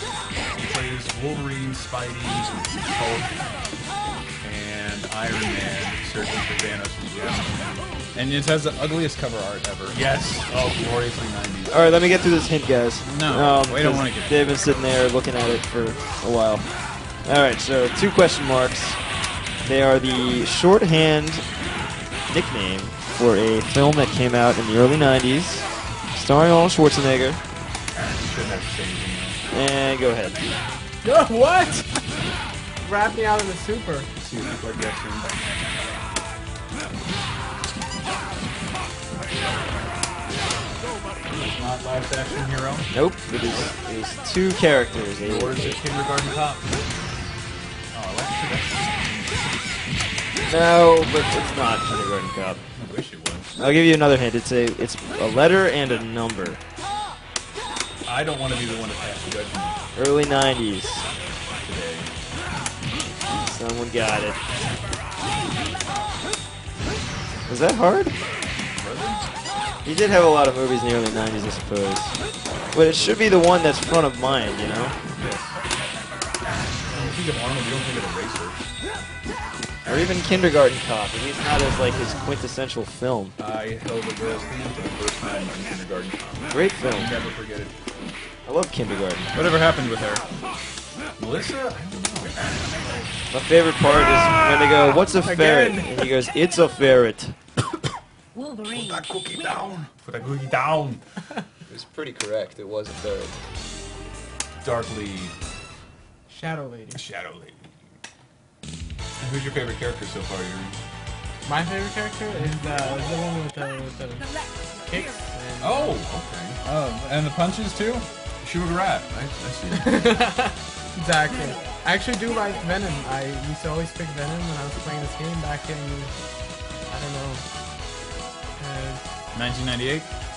He plays Wolverine, Spidey, Hulk, and Iron Man searching for Thanos and Gems. And it has the ugliest cover art ever. Yes. Oh, gloriously 90s. All right, let me get through this hint, guys. No, um, we don't wanna get- They've been sitting there looking at it for a while. All right, so two question marks. They are the shorthand nickname for a film that came out in the early '90s, starring Arnold Schwarzenegger. Shouldn't have to say anything. And go ahead. No, what? Wrap me out of the super. See if people are guessing. Not live action hero. Nope, it is, it is two characters. A- Or is it kindergarten cop? Oh, that's, no, but it's not Kindergarten Cop. I wish it was. I'll give you another hint. It's a it's a letter and a number. I don't want to be the one to pass judgment Early '90s. Got it. Was that hard? He did have a lot of movies in the early 90s, I suppose. But it should be the one that's front of mind, you know? When you think of Arnold, you don't think of Eraser. Or even Kindergarten Cop, at least not as like his quintessential film. I held a girl's hand for the first time in kindergarten. Cop. Great film. Never forget it. I love Kindergarten. Whatever happened with her? Melissa? I don't know. My favorite part is when they go, "What's a ferret?" Again. and he goes, "It's a ferret." Wolverine. Put That cookie down. Put that cookie down. It was pretty correct. It was a ferret. Darkly Shadow Lady. Shadow Lady. And who's your favorite character so far, Yuri? My favorite character is uh, the one with the, with The the kicks. And Oh, okay. Oh, and the punches too? Sugar Rat. I, I see. Exactly. I actually do like Venom. I used to always pick Venom when I was playing this game back in, I don't know, uh, 1998.